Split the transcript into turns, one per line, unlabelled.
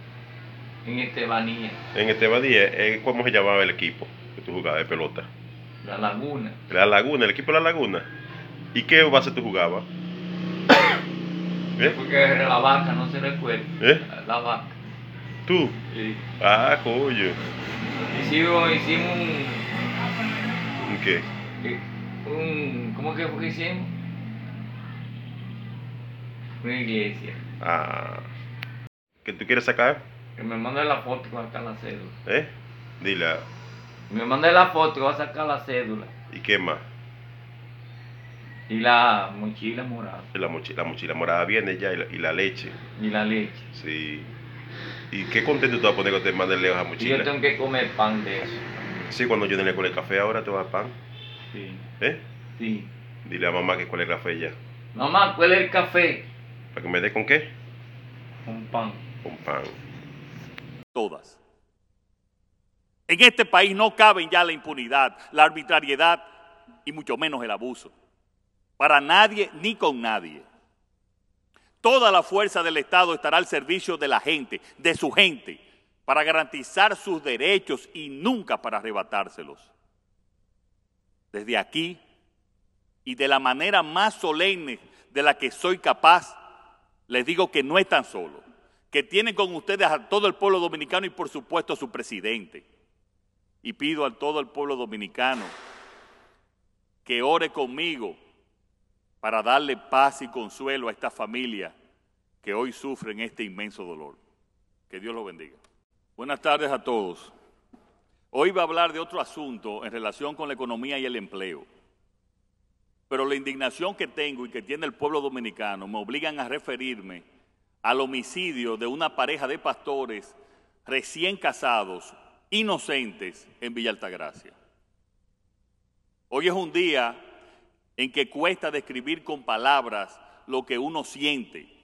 en Estebanía,
En Esteban Díaz, eh, ¿cómo se llamaba el equipo que tú jugabas de pelota?
La Laguna.
La Laguna, el equipo de La Laguna. ¿Y qué base tú jugabas? ¿Eh?
Porque era la vaca, no se recuerda.
¿Eh?
La vaca.
¿Tú?
Sí.
Ah, coño.
Hicimos, hicimos un,
¿En qué?
eh, un- ¿Cómo que fue que hicimos? Una iglesia.
Ah. ¿Que tú quieres sacar?
Que me mande la foto con acá la cédula.
¿Eh? Dile, ah,
Me mande la foto que va a sacar la cédula.
¿y qué más?
Y la mochila morada.
La mochila, la mochila morada viene ya y la, y la leche.
Y la leche.
Sí. ¿Y qué contento te vas a poner cuando te manden lejos a
Y yo
mochila?
tengo que comer pan de eso.
Sí, cuando yo le con el café ahora te vas a pan.
Sí.
¿Eh?
Sí.
Dile a mamá que cuál es el café ya.
Mamá, ¿cuál es el café?
¿Para que me dé con qué?
Un pan.
Con pan.
todas. En este país no caben ya la impunidad, la arbitrariedad y mucho menos el abuso. Para nadie ni con nadie. Toda la fuerza del Estado estará al servicio de la gente, de su gente, para garantizar sus derechos y nunca para arrebatárselos. Desde aquí y de la manera más solemne de la que soy capaz, les digo que no están solos, que tienen con ustedes a todo el pueblo dominicano y por supuesto a su presidente. Y pido a todo el pueblo dominicano que ore conmigo para darle paz y consuelo a esta familia que hoy sufren este inmenso dolor. Que Dios los bendiga. Buenas tardes a todos. Hoy va a hablar de otro asunto en relación con la economía y el empleo. Pero la indignación que tengo y que tiene el pueblo dominicano me obligan a referirme al homicidio de una pareja de pastores recién casados, inocentes, en Villa Altagracia. Hoy es un día en que cuesta describir con palabras lo que uno siente,